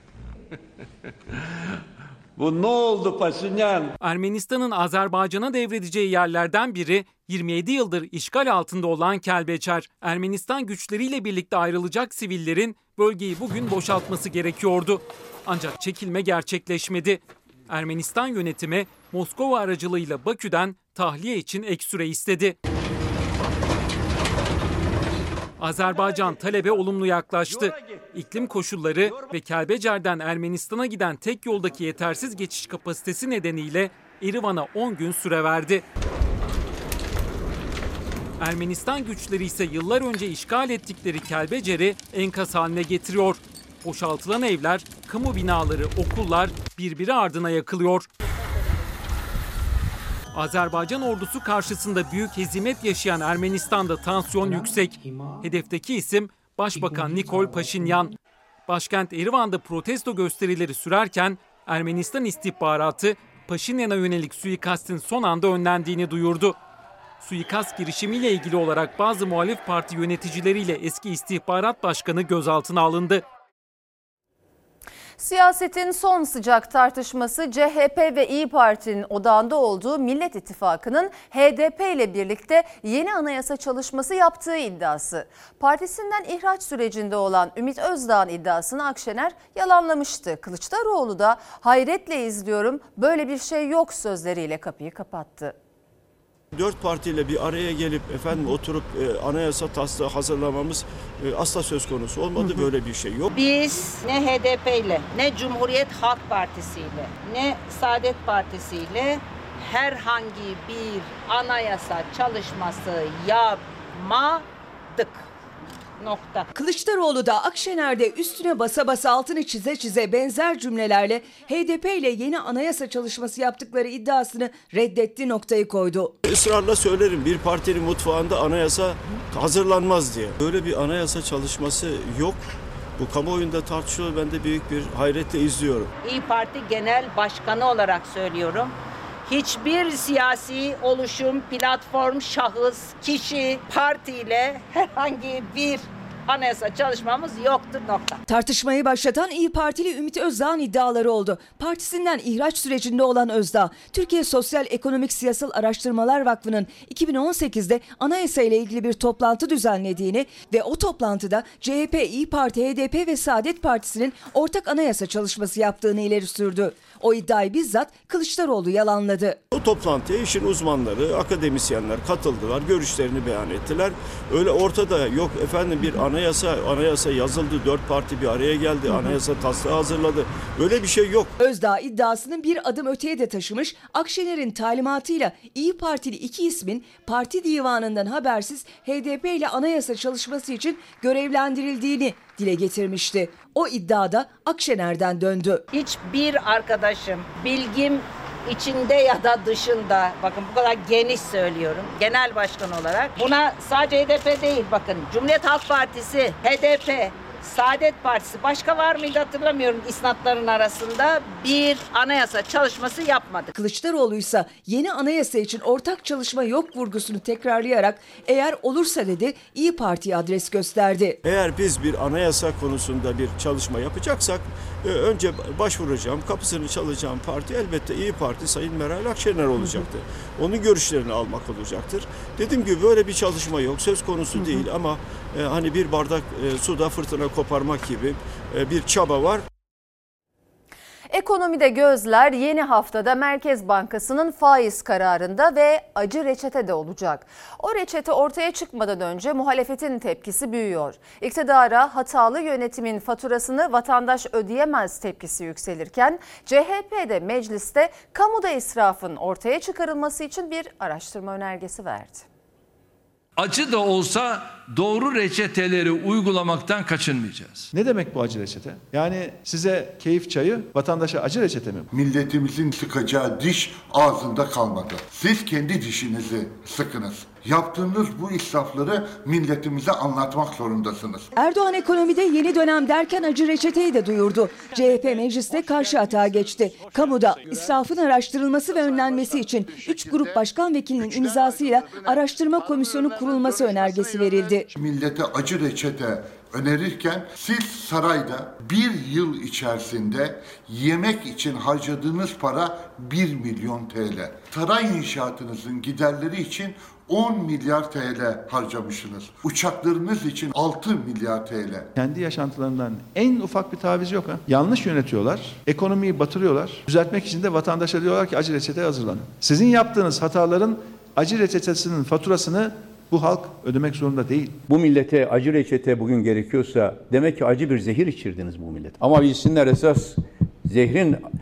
Bu ne oldu Paşinyan? Ermenistan'ın Azerbaycan'a devredeceği yerlerden biri 27 yıldır işgal altında olan Kelbeçer. Ermenistan güçleriyle birlikte ayrılacak sivillerin bölgeyi bugün boşaltması gerekiyordu. Ancak çekilme gerçekleşmedi. Ermenistan yönetimi Moskova aracılığıyla Bakü'den tahliye için ek süre istedi. Azerbaycan talebe olumlu yaklaştı. İklim koşulları ve Kelbecer'den Ermenistan'a giden tek yoldaki yetersiz geçiş kapasitesi nedeniyle Erivan'a 10 gün süre verdi. Ermenistan güçleri ise yıllar önce işgal ettikleri Kelbecer'i enkaz haline getiriyor. Boşaltılan evler, kamu binaları, okullar birbiri ardına yakılıyor. Azerbaycan ordusu karşısında büyük hezimet yaşayan Ermenistan'da tansiyon yüksek. Hedefteki isim Başbakan Nikol Paşinyan. Başkent Erivan'da protesto gösterileri sürerken Ermenistan istihbaratı Paşinyan'a yönelik suikastin son anda önlendiğini duyurdu. Suikast girişimiyle ilgili olarak bazı muhalif parti yöneticileriyle eski istihbarat başkanı gözaltına alındı. Siyasetin son sıcak tartışması CHP ve İyi Parti'nin odağında olduğu Millet İttifakı'nın HDP ile birlikte yeni anayasa çalışması yaptığı iddiası. Partisinden ihraç sürecinde olan Ümit Özdağ'ın iddiasını Akşener yalanlamıştı. Kılıçdaroğlu da hayretle izliyorum böyle bir şey yok sözleriyle kapıyı kapattı. Dört partiyle bir araya gelip efendim oturup e, anayasa taslağı hazırlamamız e, asla söz konusu olmadı. Böyle bir şey yok. Biz ne HDP ile ne Cumhuriyet Halk Partisi ile ne Saadet Partisi ile herhangi bir anayasa çalışması yapmadık. Nokta. Kılıçdaroğlu da Akşener'de üstüne basa basa altını çize çize benzer cümlelerle HDP ile yeni anayasa çalışması yaptıkları iddiasını reddetti noktayı koydu. Israrla söylerim bir partinin mutfağında anayasa hazırlanmaz diye. Böyle bir anayasa çalışması yok. Bu kamuoyunda tartışılıyor. Ben de büyük bir hayretle izliyorum. İyi Parti Genel Başkanı olarak söylüyorum. Hiçbir siyasi oluşum, platform, şahıs, kişi, partiyle herhangi bir anayasa çalışmamız yoktur nokta. Tartışmayı başlatan İyi Partili Ümit Özdağ'ın iddiaları oldu. Partisinden ihraç sürecinde olan Özdağ, Türkiye Sosyal Ekonomik Siyasal Araştırmalar Vakfı'nın 2018'de anayasa ile ilgili bir toplantı düzenlediğini ve o toplantıda CHP, İyi Parti, HDP ve Saadet Partisi'nin ortak anayasa çalışması yaptığını ileri sürdü. O iddiayı bizzat Kılıçdaroğlu yalanladı. O toplantıya işin uzmanları, akademisyenler katıldılar, görüşlerini beyan ettiler. Öyle ortada yok efendim bir anayasa, anayasa yazıldı, dört parti bir araya geldi, anayasa taslağı hazırladı. Böyle bir şey yok. Özdağ iddiasının bir adım öteye de taşımış, Akşener'in talimatıyla İyi Partili iki ismin parti divanından habersiz HDP ile anayasa çalışması için görevlendirildiğini dile getirmişti. O iddiada Akşener'den döndü. Hiçbir arkadaşım bilgim içinde ya da dışında bakın bu kadar geniş söylüyorum genel başkan olarak buna sadece HDP değil bakın Cumhuriyet Halk Partisi, HDP, Saadet Partisi başka var mıydı hatırlamıyorum isnatların arasında bir anayasa çalışması yapmadık. Kılıçdaroğlu ise yeni anayasa için ortak çalışma yok vurgusunu tekrarlayarak eğer olursa dedi İyi Parti'ye adres gösterdi. Eğer biz bir anayasa konusunda bir çalışma yapacaksak önce başvuracağım, kapısını çalacağım parti elbette İyi Parti Sayın Meral Akşener olacaktır. Onun görüşlerini almak olacaktır. Dediğim gibi böyle bir çalışma yok, söz konusu değil ama e, hani bir bardak e, suda fırtına koparmak gibi e, bir çaba var. Ekonomide gözler yeni haftada Merkez Bankası'nın faiz kararında ve acı reçete de olacak. O reçete ortaya çıkmadan önce muhalefetin tepkisi büyüyor. İktidara hatalı yönetimin faturasını vatandaş ödeyemez tepkisi yükselirken CHP de mecliste kamuda israfın ortaya çıkarılması için bir araştırma önergesi verdi. Acı da olsa doğru reçeteleri uygulamaktan kaçınmayacağız. Ne demek bu acı reçete? Yani size keyif çayı, vatandaşa acı reçete mi? Milletimizin sıkacağı diş ağzında kalmadı. Siz kendi dişinizi sıkınız. Yaptığınız bu israfları milletimize anlatmak zorundasınız. Erdoğan ekonomide yeni dönem derken acı reçeteyi de duyurdu. CHP mecliste karşı atağa geçti. Kamuda israfın araştırılması ve önlenmesi için 3 grup başkan vekilinin imzasıyla araştırma komisyonu kurulması önergesi verildi. Millete acı reçete önerirken siz sarayda bir yıl içerisinde yemek için harcadığınız para 1 milyon TL. Saray inşaatınızın giderleri için 10 milyar TL harcamışsınız. Uçaklarınız için 6 milyar TL. Kendi yaşantılarından en ufak bir taviz yok ha. Yanlış yönetiyorlar, ekonomiyi batırıyorlar. Düzeltmek için de vatandaşa diyorlar ki acı reçete hazırlanın. Sizin yaptığınız hataların acı reçetesinin faturasını bu halk ödemek zorunda değil. Bu millete acı reçete bugün gerekiyorsa demek ki acı bir zehir içirdiniz bu millet. Ama bilsinler esas zehrin